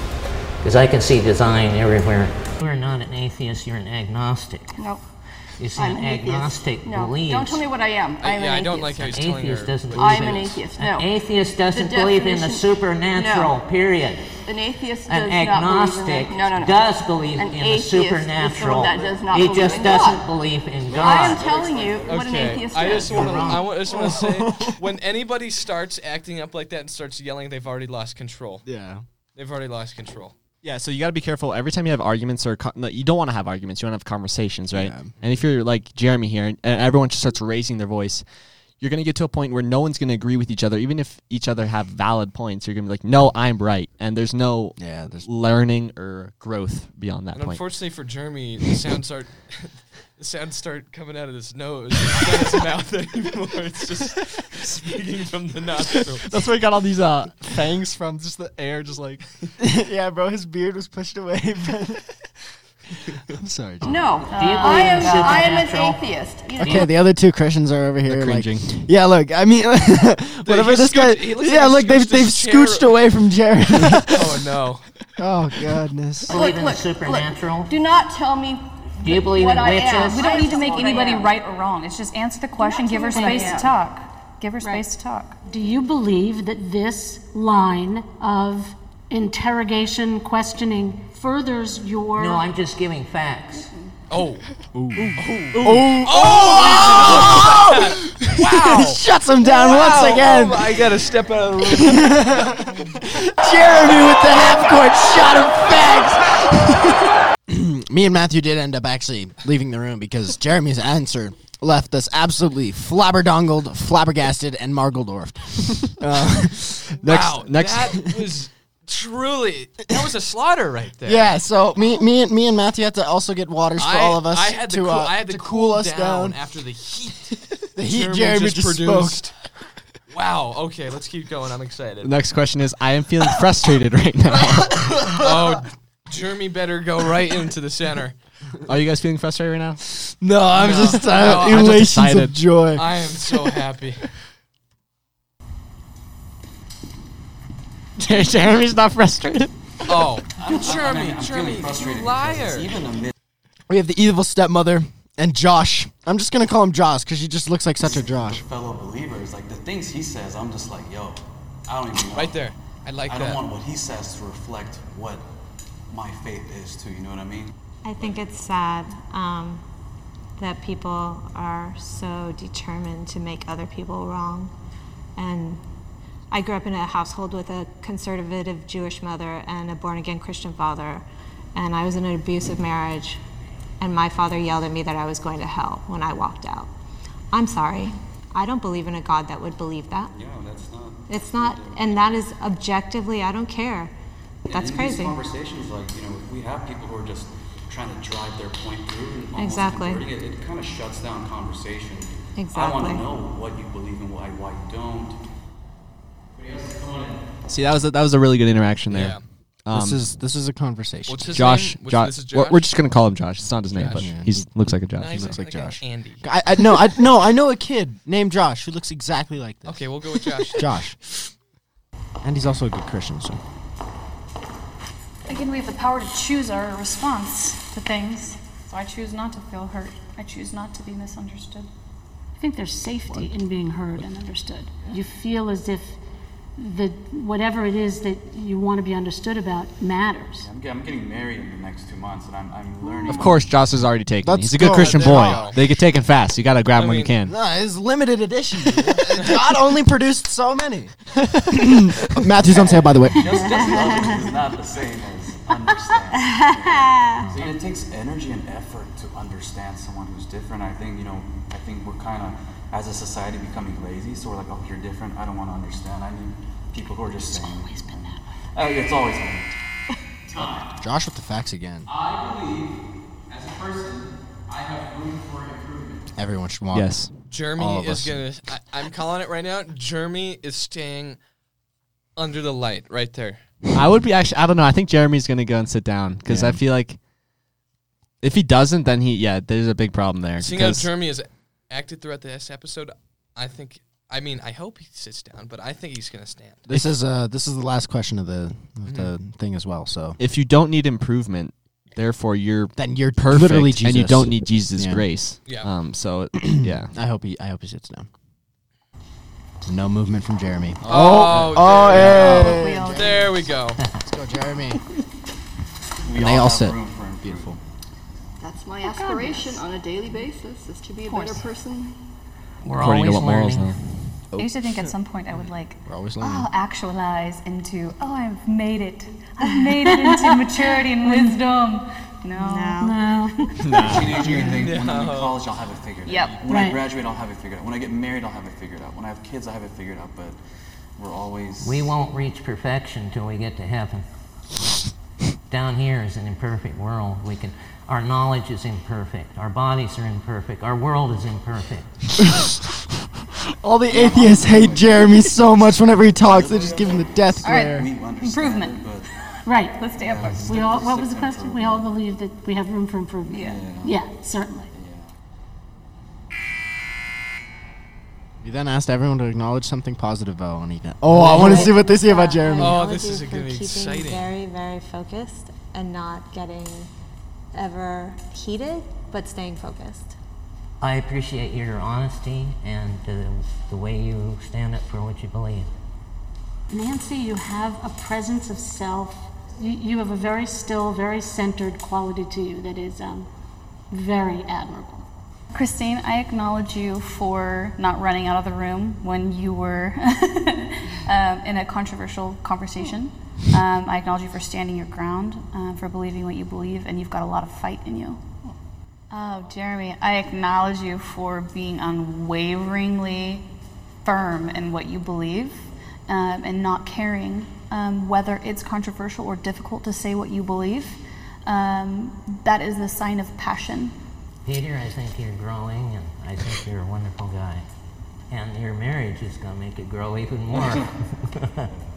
Because I can see design everywhere. You're not an atheist, you're an agnostic. Nope. You see, I'm an, an atheist. agnostic No, believes. don't tell me what I am. I- I'm an yeah, I don't atheist. like how An he's telling atheist her. doesn't believe I'm in- an atheist. No. An atheist doesn't The believe in the definition- supernatural, No. period. An atheist An does not believe in agnostic the- no, no, no. does believe An in the atheist is someone supernatural. that does not He believe just in doesn't God. believe in I am God. telling you what an Okay, atheist I is. just want to. You're wrong. I wa- I just want to say, when anybody starts acting up like that and starts yelling, they've already lost control. Yeah. They've already lost control. Yeah, so you got to be careful every time you have arguments or con- no, you don't want to have arguments. You want to have conversations, right? And if you're like Jeremy here, and, and everyone just starts raising their voice, you're gonna get to a point where no one's gonna agree with each other, even if each other have valid points. You're gonna be like, "No, I'm right," and there's no yeah, learning or growth beyond that And point. unfortunately for Jeremy, the sounds start the sounds start coming out of his nose, not his mouth anymore. It's just speaking from the nostril. That's where he got all these uh, fangs from, just the air, just like. yeah, bro, his beard was pushed away. I'm sorry. No, Uh, Do you I am. believe in I am an supernatural? atheist. You Okay, the other two Christians are over here. Like, cringing. yeah, look, I mean, whatever he this guy. scooched- he looks like yeah, he look, they've scooched his they've chair- scooched away from Jeremy. oh no. Oh goodness. Believe in the look, supernatural. do not tell me. Do you believe what in I witches? am. we don't I need to am make what I anybody am. right or wrong. It's just answer the question, give her tell me space what I to am. talk. Give her space to talk. Do you believe that this line of interrogation, questioning furthers your? No, I'm just giving facts. Oh. Ooh. Oh. Oh. Wow. Shuts him down Wow. once again. Oh, I gotta step out of the room. Jeremy with the half court shot of Um, fags. Me and Matthew did end up actually leaving the room because Jeremy's answer left us absolutely flabberdongled, flabbergasted, and margeldorfed. Uh, next, wow, next. that was truly that was a slaughter right there. Yeah, so me, me, and me and Matthew had to also get waters for I, all of us I had to, to, cool, uh, I had to, to cool, us down, down. after the heat. The heat Jeremy just produced. Wow. Okay, let's keep going. I'm excited. Next question is I am feeling frustrated right now. oh, Jeremy better go right into the center. Are you guys feeling frustrated right now? No, I'm No. just uh, No, I'm just elations of excited. joy. I am so happy. Jeremy's not frustrated. Oh, Jeremy, Jeremy, you liar. Even amid We have the evil stepmother and Josh. I'm just gonna call him Josh because he just looks like such a Josh. fellow believers, like the things he says, I'm just like, yo, I don't even know. Right there. I like I that. don't want what he says to reflect what my faith is too, you know what I mean? I think it's sad um, that people are so determined to make other people wrong. And I grew up in a household with a conservative Jewish mother and a born again Christian father. And I was in an abusive marriage. And my father yelled at me that I was going to hell when I walked out. I'm sorry. I don't believe in a God that would believe that. Yeah, that's not. It's not, and that is objectively, I don't care. And That's in crazy. These conversations, like you know, if we have people who are just trying to drive their point through and almost Exactly. converting it, it kind of shuts down conversation. I want Exactly. to know what you believe and why why you don't. See, that was a, that was a really good interaction there. Um, this is this is a conversation. What's his Josh. name? What's- Jo- this is we're- Josh? We're just gonna call him Josh. It's not his name, but Yeah. he looks like a Josh. Nice. looks like Josh. Andy. I, I no, I no, I know a kid named Josh who looks exactly like this. Okay, we'll go with Josh. Josh, and he's also a good Christian. So Again, we have the power to choose our response to things. So I choose not to feel hurt. I choose not to be misunderstood. I think there's safety in being heard and understood. You feel as if the whatever it is that you want to be understood about matters. I'm, get- I'm getting married in the next two months, and I'm, I'm learning. Of course, Josh is already taken. Let's He's a good go. Christian There boy. we go. They get taken fast. You gotta grab him when you can. no, it's limited edition. God only produced so many. Uh, Matthew's on sale, by the way. Just, just loving is not the same as understanding. See, and it takes energy and effort to understand someone who's different. I think, you know, I think we're kind of, as a society, becoming lazy. So we're like, oh, you're different. I don't want to understand. I need people who are just saying. It's always been that way. Oh, yeah, it's always been. Josh with the facts again. I believe, as a person, I have room for improvement. Everyone should want. Yes. All Jeremy of is us. gonna. I, I'm calling it right now. Jeremy is staying under the light right there. I would be actually. I don't know. I think Jeremy's gonna go and sit down because I feel like if he doesn't, then he yeah, there's a big problem there. Seeing how because- Jeremy has acted throughout this episode, I think. I mean, I hope he sits down, but I think he's gonna stand. This is uh this is the last question of the of the Mm-hmm. thing as well. So if you don't need improvement, therefore you're Then you're perfect, literally and you Jesus. don't need Jesus' Yeah. grace. Yeah. Um. So yeah. I hope he I hope he sits down. No movement from Jeremy. Oh, yeah. there, we go. there we go. Let's go, Jeremy. We And all they all have sit. room for improvement. Beautiful. That's my aspiration on a daily basis is to be a better person. We're According to always what morals learning. I used to think at some point I would like, We're always learning. oh, actualize into, oh, I've made it. I've made it into maturity and wisdom. No. No. Teenager, you think, when I'm in No. college, I'll have it figured Yep. out. When I Right. graduate, I'll have it figured out. When I get married, I'll have it figured out. When I have kids, I'll have it figured out. But we're always. We won't reach perfection till we get to heaven. Down here is an imperfect world. We can, our knowledge is imperfect. Our bodies are imperfect. Our world is imperfect. All the atheists hate Jeremy so much whenever he talks. They just give him the death All right. stare. Improvement. Right. Let's stay up. We all. What was the question? We all believe that we have room for improvement. Yeah. Yeah, certainly. We then asked everyone to acknowledge something positive about on Ethan. Oh, I want to see what they say about Jeremy. Oh, this is for gonna be keeping exciting. Very, very focused and not getting ever heated, but staying focused. I appreciate your honesty and uh, the way you stand up for what you believe. Nancy, you have a presence of self. You, you have a very still, very centered quality to you that is um, very admirable. Christine, I acknowledge you for not running out of the room when you were um, in a controversial conversation. Um, I acknowledge you for standing your ground, uh, for believing what you believe, and you've got a lot of fight in you. Oh, Jeremy, I acknowledge you for being unwaveringly firm in what you believe um, and not caring um, whether it's controversial or difficult to say what you believe. Um, that is the sign of passion. Peter, I think you're growing, and I think you're a wonderful guy. And your marriage is going to make it grow even more. That